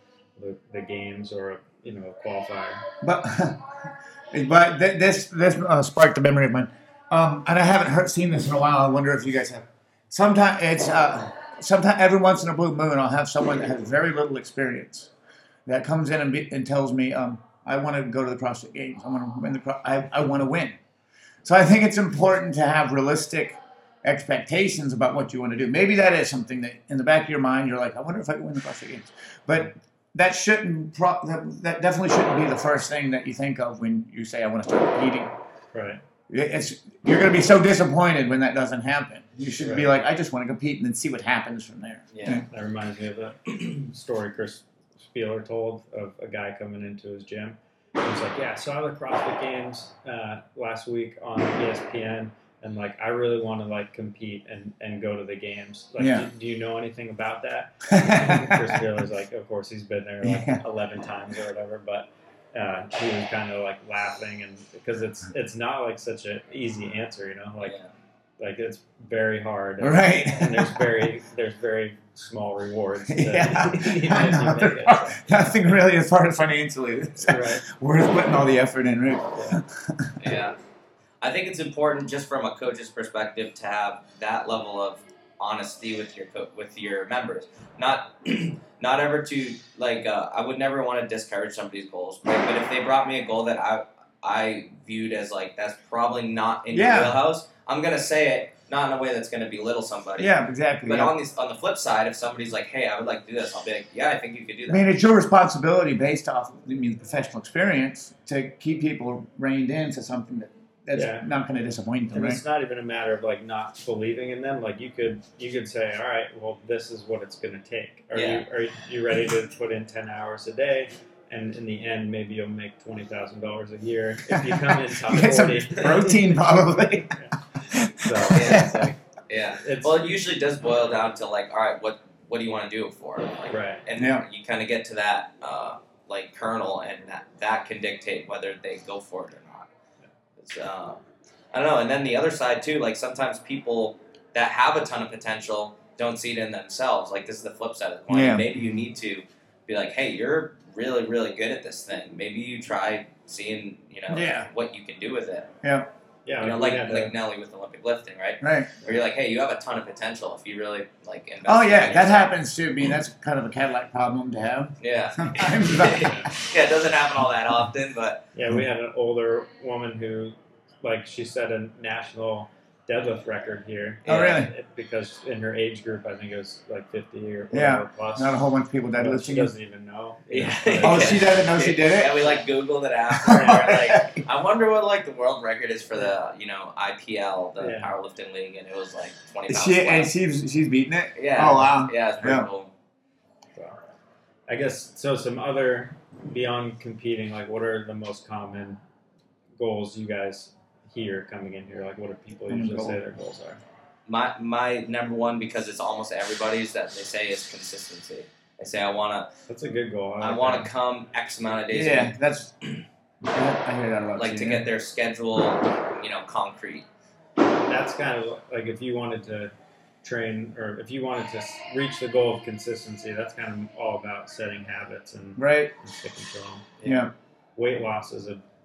the, the games, or you know a qualifier. But but th- this this uh, sparked a memory of mine, um, and I haven't heard, seen this in a while. I wonder if you guys have. Sometimes it's uh, sometimes every once in a blue moon, I'll have someone that has very little experience that comes in and, be, and tells me, um, "I want to go to the CrossFit Games. I want to win the. Cro- I, I want to win." So I think it's important to have realistic expectations about what you want to do. Maybe that is something that in the back of your mind you're like, "I wonder if I can win the CrossFit Games," but that shouldn't pro- that, that definitely shouldn't be the first thing that you think of when you say I want to start competing. Right. It's you're going to be so disappointed when that doesn't happen. You should be like I just want to compete and then see what happens from there. Yeah. That reminds me of a story Chris Spieler told of a guy coming into his gym. He was like, "Yeah, I saw the CrossFit Games uh, last week on E ESPN, and like I really want to like compete and, and go to the games. Like, Yeah. do, do you know anything about that?" Chris yeah. Spieler's like, "Of course, he's been there like Yeah. eleven times or whatever," but. Uh, he was kind of like laughing, and because it's it's not like such an easy answer, you know, like yeah. like it's very hard. and- right. and there's very there's very small rewards. To, Yeah. even I if you know. make it. Nothing really as far as financially. It's Right. worth putting all the effort in, right? Yeah. I think it's important just from a coach's perspective to have that level of honesty with your co- with your members. Not not ever to like uh, I would never want to discourage somebody's goals, but, but if they brought me a goal that I I viewed as like that's probably not in Yeah. your wheelhouse, I'm going to say it not in a way that's going to belittle somebody. Yeah, exactly. But yeah. on this on the flip side, if somebody's like, "Hey, I would like to do this," I'll be like, "Yeah, I think you could do I that." mean, it's your responsibility based off, I mean, professional experience to keep people reined in to something that, that's Yeah. not going to disappoint them, And right? it's not even a matter of like not believing in them. Like you could you could say, all right, well, this is what it's going to take. Are Yeah. you are you ready to put in ten hours a day? And in the end, maybe you'll make twenty thousand dollars a year if you come in top You get some forty. Oh, protein, probably. So Yeah, it's like- yeah. it's Well, it usually does boil down to like, all right, what what do you want to do it for? Like, right. and Yeah. you kind of get to that uh, like kernel, and that that can dictate whether they go for it or not. It's, uh, I don't know. And then the other side too, like sometimes people that have a ton of potential don't see it in themselves. Like this is the flip side of the coin. Yeah. Maybe you need to be like, hey, you're really really good at this thing. Maybe you try seeing you know Yeah. what you can do with it. Yeah, you know, we like had like the- Nelly with Olympic lifting, right? right. Where you're like, hey, you have a ton of potential if you really like invest. Oh, in yeah, that yourself. happens too. I mean, that's kind of a Cadillac problem to have. Yeah. Sometimes, but- yeah, it doesn't happen all that often, but Yeah, we had an older woman who, like, she set a national deadlift record here. Oh, Yeah. really? It- Because in her age group, I think it was like 50 or Yeah, whatever plus. Not a whole bunch of people Well, she deadlifting. doesn't even know. you know, Yeah. oh, but- she doesn't know she did yeah, it? we like Googled it after. And we're like, I wonder what like the world record is for the you know IPL, the Yeah. powerlifting league, and it was like twenty pounds. She, and less. she's, she's beating it? yeah, Oh, wow. yeah, it's pretty Yeah. cool. so, I guess so. Some other beyond competing, like, what are the most common goals you guys hear coming in here? Like, what do people Common usually goal. say their goals are? My my number one because it's almost everybody's that they say is consistency. They say I wanna That's a good goal. I, I like wanna that. come X amount of days a week. Yeah, that's. I hear that a lot. like to too, get their schedule, you know, concrete. that's kind of like if you wanted to train or if you wanted to s- reach the goal of consistency, that's kind of all about setting habits and, Right? and sticking to them. Yeah. Weight loss is a